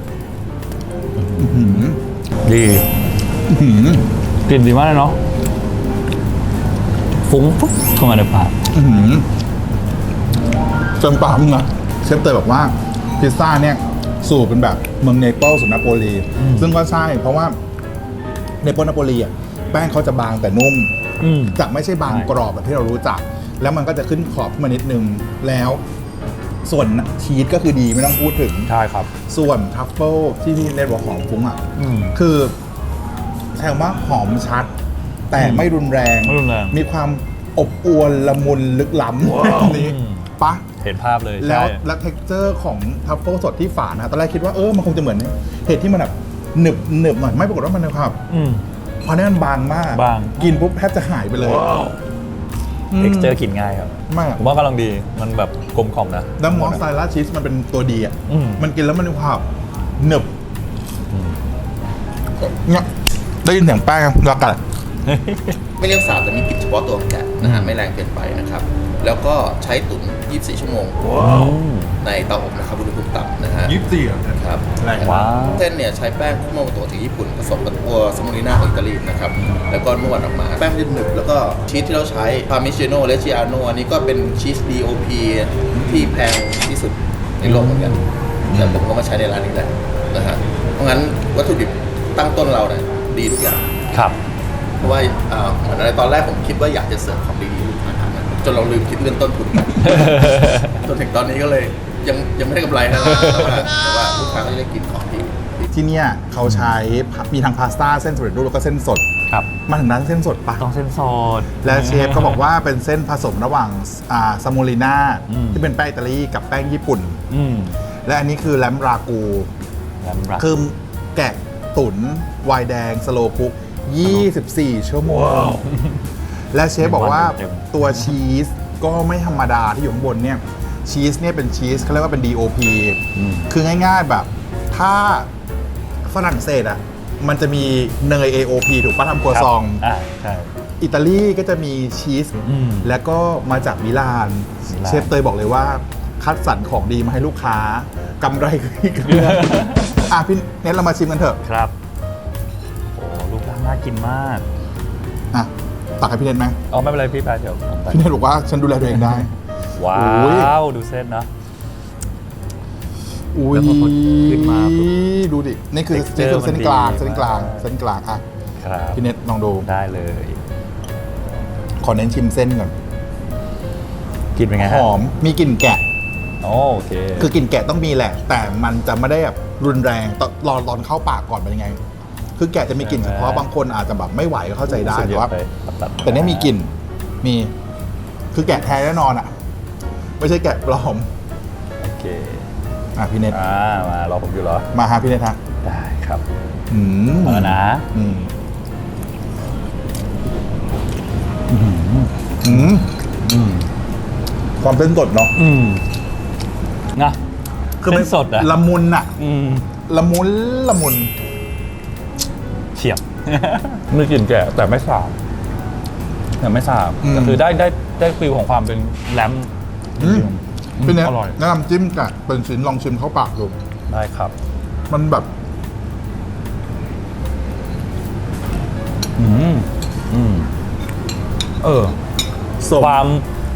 อื้อหือดีอื้อหือกลิ่นดีมากเลยเนาะฟุ้งปุ๊บเข้ามาในปากอื้อหือจนปากมึงอะเชฟเตยบอกว่าพิซซ่าเนี่ย สูตรเป็นแบบเมืองเนเปิลสุดนาโปลีซึ่งก็ใช่เพราะว่าเนเปิลนาโปลีอะแป้งเขาจะบางแต่นุ่มอืม จะไม่ใช่บางใช่ กรอบแบบที่เรารู้จัก แล้วมันก็จะขึ้นขอบขึ้นมานิดนึงแล้ว ส่วนชีสก็คือดีไม่ต้องพูดถึง ใช่ครับ ส่วนทัฟเฟิลที่พี่เนทบอกหอมฟุ้งอะ อืม คือใช้คำว่าหอมชัด แต่ไม่รุนแรง ไม่รุนแรงมีความอบอวลละมุนลึกล้ำนี้อืมปะ เห็นภาพเลยแล้วใช่ แล้วเท็กเจอร์ของทัฟเฟิลสดที่ฝานะตอนแรกคิดว่าเออมันคงจะเหมือนเห็ดที่มันแบบหนึบหนึบหน่อยไม่ปรากฏว่ามันมีความแบบอืมพอเนี่ยมันบางมากบาง กินปุ๊บแทบจะหายไปเลย เท็กเจอร์กินง่ายครับไม่อะผมว่ากำลังดีมันแบบกลมกล่อมนะแล้วมอสซาเรลล่าชีสมันเป็นตัวดีอะอืม มันกินแล้วมันมีความหนึบเนี่ยได้ยินเสียงแป้งแล้วกัด ไม่เรียกสาบแต่มีกลิ่นเฉพาะตัวของแกะนะฮะไม่แรงเกินไปนะครับ แล้วก็ใช้ตุ๋น 24 ชั่วโมงในเตาอบนะครับอุณหภูมิต่ำนะฮะยี่สิบสี่อะครับแรงว้าว เส้นเนี่ยใช้แป้งคุโมโมโตะจากญี่ปุ่นผสมกับตัวสมุนไพรของอิตาลีนะครับ แล้วก็นวดออกมา แป้งมันจะหนึบแล้วก็ชีสที่เราใช้พาเมชิโน่และชิอาโนอันนี้ก็เป็นชีส DOP ที่แพงที่สุดในโลกเหมือนกันแต่ผมก็มาใช้ในร้านนี้แหละนะฮะเพราะงั้นวัตถุดิบตั้งต้นเราเนี่ยดีทุกอย่างครับ เพราะว่าอ่าเหมือนในตอนแรกผมคิดว่าอยากจะเสิร์ฟของดีๆให้ลูกค้าทานนะจนเราลืมคิดเรื่องต้นทุนไป จนถึงตอนนี้ก็เลยยังยังไม่ได้กำไรนะแต่ว่าแต่ว่าลูกค้าก็จะได้กินของดีที่เนี่ยเขาใช้มีทั้งพาสต้าเส้นสำเร็จรูปแล้วก็เส้นสด ครับมาถึงร้านเส้นสดปะต้องเส้นสด และเชฟก็บอกว่าเป็นเส้นผสมระหว่างอ่าซาโมลิน่าอืม ที่เป็นแป้งอิตาลีกับแป้งญี่ปุ่น อืมและอันนี้คือแลมรากู แล้วรักคือแกะตุ๋นไวน์แดงสโลคุก 24 ชั่วโมง และเชฟบอกว่าเต็มตัวชีสก็ไม่ธรรมดาที่อยู่ข้างบนเนี่ยชีสเนี่ยเป็นชีสเขาเรียกว่าเป็น DOP อืมคือง่ายๆแบบ ถ้าฝรั่งเศสอะ มันจะมีเนย AOP ถูกปะทำครัวซองอ่าใช่อิตาลีก็จะมีชีสอืมแล้วก็มาจากมิลานมิลาน เชฟเตยบอกเลยว่า คัดสรรของดีมาให้ลูกค้ากำไรคืออีกเรื่องอะพี่เน็ตเรามาชิมกันเถอะครับโอ้ลู กร่างน่ากินมาก อะตักให้พี่เน็ตไหมอ๋อไม่เป็นไรพี่แปเดี๋ยวผมไปพี่เน็ตบอกว่าฉันดูแลตัวเองได้ ว้โอ้ยาวดูเส้นนะ อุ้ยแล้วพอเขาขึ้นมาปุ๊บดูดิ นี่คือ Texture นี่คือเส้นกลางมันดีเส้นกลางมาก เส้นกลางอะครับพี่เน็ตลองดู ได้เลย ขอเน้นชิมเส้นก่อนกินเป็นไงหฮะอมมีกลิ่นแกะโอโอเคคือกลิ่นแกะต้องมีแหละ แต่มันจะไม่ได้แบบรุนแรงตอนรอตอนเข้าปากก่อนเป็นยังไง คือแกะจะมีกลิ่นเฉพาะบางคนอาจจะแบบไม่ไหวก็เข้าใจได้รู้สึกแต่เยอะว่าไปตัดแต่เนี้ยมีกลิ่นมีคือแกะแท้แน่นอนอะ ไม่ใช่แกะปลอมโอเคอะพี่เน็ตอ่ามารอผมอยู่เหรอมาหาพี่เน็ตฮะได้ครับอืมเอานะอืมอืมอืมความเส้นสดเนาะอืมนะคือเส้มันนสดอะละมุนอะอืมละมุนละมุน เฉียบ มีกลิ่นแกะแต่ไม่สาบแต่ไม่ทราบอืมแต่คือได้ได้ได้ฟิลของความเป็นแรม อืมพี่เน็ตอร่อย แนะนำจิ้มแกะเป็นชิ้นลองชิมเข้าปากดูได้ครับ มันแบบ อืมอืมเออ สม ความ